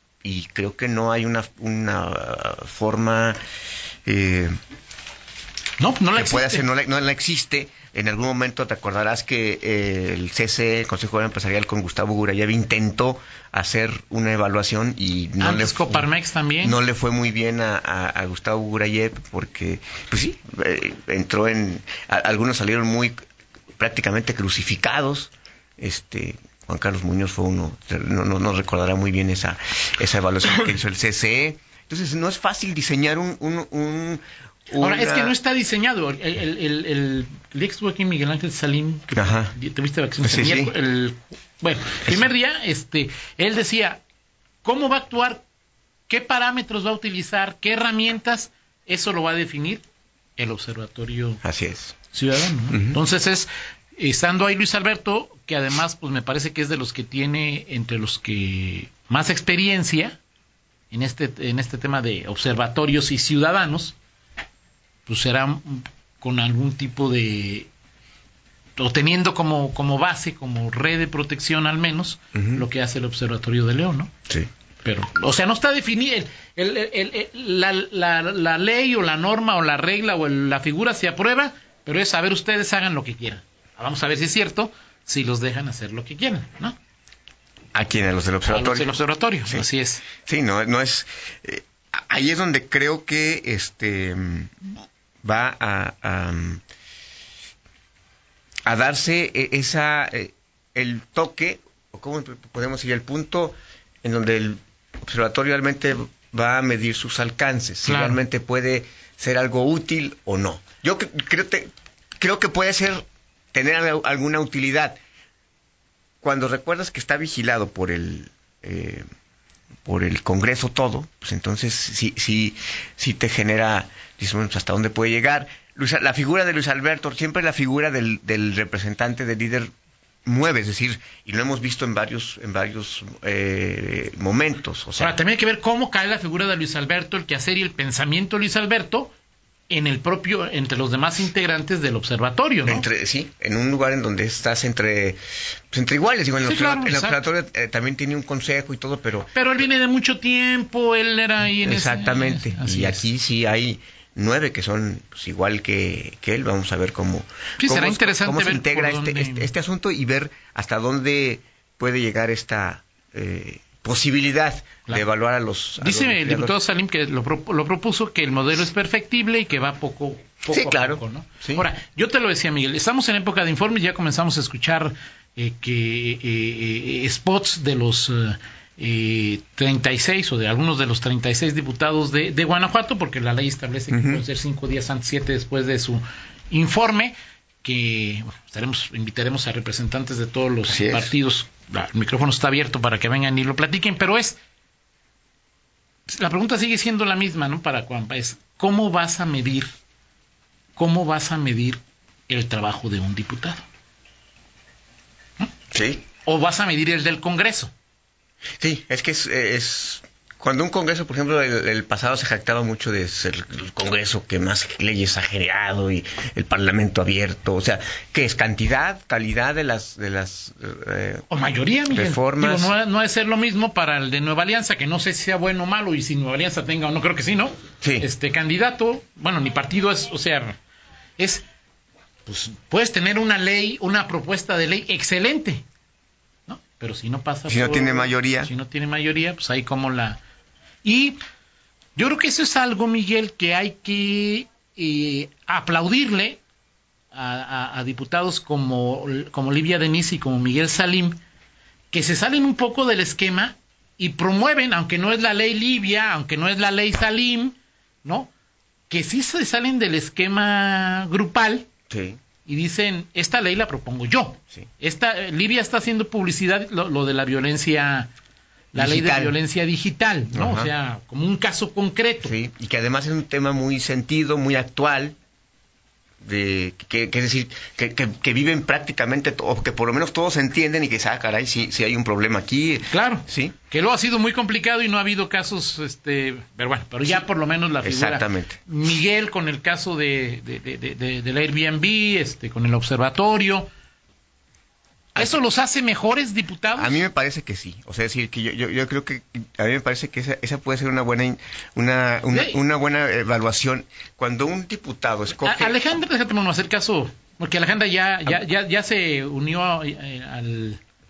y creo que no hay una, una forma eh, No, no la que puede existe. hacer, no la, no la existe. En algún momento te acordarás que eh, el CC, el Consejo Empresarial, con Gustavo Gurayev intentó hacer una evaluación y no Antes le fu- Coparmex también. No le fue muy bien a, a- a Gustavo Gurayev porque, pues sí, eh, entró en. a- algunos salieron muy prácticamente crucificados. Este. Juan Carlos Muñoz fue uno, no, no, no recordará muy bien esa, esa evaluación que hizo el CCE. Entonces, no es fácil diseñar un... un, un- Ahora, es que una- no está diseñado. El, el, el, el- el ex working Miguel Ángel Salim, que Ajá. tuviste vacaciones Sí, el sí. miércoles- el- bueno, primer día, este, él decía, ¿cómo va a actuar? ¿Qué parámetros va a utilizar? ¿Qué herramientas? Eso lo va a definir el Observatorio Así es. Ciudadano. ¿no? Ujú. Entonces es, estando ahí Luis Alberto, que además, pues me parece que es de los que tiene, entre los que más experiencia en este, en este tema de observatorios y ciudadanos, pues será mm, con algún tipo de o teniendo como, como base, como red de protección al menos, Ujú. lo que hace el Observatorio de León, ¿no? Sí. Pero, o sea, no está definida el- el- el- el- la, la- la ley o la norma o la regla o el- la figura se aprueba, pero es a ver ustedes hagan lo que quieran. Vamos a ver si es cierto, si los dejan hacer lo que quieran, ¿no? ¿A quién? A los del A observatorio. los del observatorio, Sí. así es. Sí, no, no es. eh, ahí es donde creo que este mm, va a, a, mm, a darse eh, esa eh, el toque o cómo podemos ir el punto en donde el observatorio realmente va a medir sus alcances, si Claro. realmente puede ser algo útil o no. Yo cre- creo te- creo que puede ser tener al- alguna utilidad cuando recuerdas que está vigilado por el eh, por el Congreso todo, pues entonces sí, sí, sí te genera, dices, bueno, pues, hasta dónde puede llegar. Luis- la figura de Luis Alberto, siempre la figura del, del representante, del líder, mueve, es decir, y lo hemos visto en varios, en varios eh, momentos. O sea, Ahora, también hay que ver cómo cae la figura de Luis Alberto, el quehacer y el pensamiento de Luis Alberto en el propio, entre los demás integrantes del observatorio, ¿no? Entre, sí, en un lugar en donde estás entre, pues, entre iguales. Digo, en el, Sí, observa- claro, el exacto. observatorio eh, también tiene un consejo y todo, pero Pero él viene de mucho tiempo, él era ahí en ese- Exactamente. así y es. aquí sí hay nueve que son pues, igual que, que él. Vamos a ver cómo, Sí, cómo, será interesante cómo se ver integra por este, dónde- este- este asunto y ver hasta dónde puede llegar esta eh, posibilidad Claro. de evaluar a los. a los Dice el legisladores. diputado Salim que lo, pro- lo propuso que el modelo es perfectible y que va poco, poco Sí, a claro. poco, ¿no? Sí. Ahora, yo te lo decía, Miguel, estamos en época de informes, ya comenzamos a escuchar eh, que eh, eh, spots de los eh, eh, 36 o de algunos de los 36 diputados de, de Guanajuato, porque la ley establece que Ujú. pueden ser cinco días antes, siete después de su informe, que bueno, estaremos, invitaremos a representantes de todos los Así es. partidos. La- El micrófono está abierto para que vengan y lo platiquen, pero es la pregunta sigue siendo la misma, ¿no? Para Cuampa es ¿cómo vas a medir? ¿Cómo vas a medir el trabajo de un diputado? Sí, ¿O vas a medir el del Congreso? sí, es que es. es- cuando un Congreso, por ejemplo, el, el pasado se jactaba mucho de ser el Congreso que más leyes ha generado y el Parlamento abierto, o sea, que es cantidad, calidad de las de las eh, O mayoría, Miguel. Reformas. Digo, no, no es ser lo mismo para el de Nueva Alianza, que no sé si sea bueno o malo, y si Nueva Alianza tenga o no, creo que sí, ¿no? Sí. Este candidato, bueno, ni partido es, o sea, es, pues puedes tener una ley, una propuesta de ley excelente, ¿no? Pero si no pasa. Si no tiene mayoría. Si no tiene mayoría, pues ahí como la. Y yo creo que eso es algo, Miguel, que hay que eh, aplaudirle a, a- a diputados como, como Livia Denis y como Miguel Salim, que se salen un poco del esquema y promueven, aunque no es la ley Libia, aunque no es la ley Salim, ¿no? Que sí se salen del esquema grupal Sí. y dicen, esta ley la propongo yo. Sí. Esta, eh, Libia está haciendo publicidad lo, lo de la violencia, la ley de Digital. violencia digital, ¿no? Ajá. O sea, como un caso concreto. Sí, y que además es un tema muy sentido, muy actual, de que, que es decir, que, que- que viven prácticamente, to- o que por lo menos todos entienden y que sacan, ah, caray, sí, sí hay un problema aquí. Claro. Sí. Que luego ha sido muy complicado y no ha habido casos, este, pero bueno, pero ya por lo menos la figura. Exactamente. Miguel con el caso de, de, de- de- de- del Airbnb, este, con el observatorio. ¿Eso los hace mejores diputados? A mí me parece que sí. O sea, decir que yo, yo, yo creo que a mí me parece que esa, esa puede ser una buena in- una, una, Sí. una buena evaluación cuando un diputado A- escoge Alejandra, déjate bueno, hacer caso, porque Alejandra ya, ya, ya, ya se unió eh, al,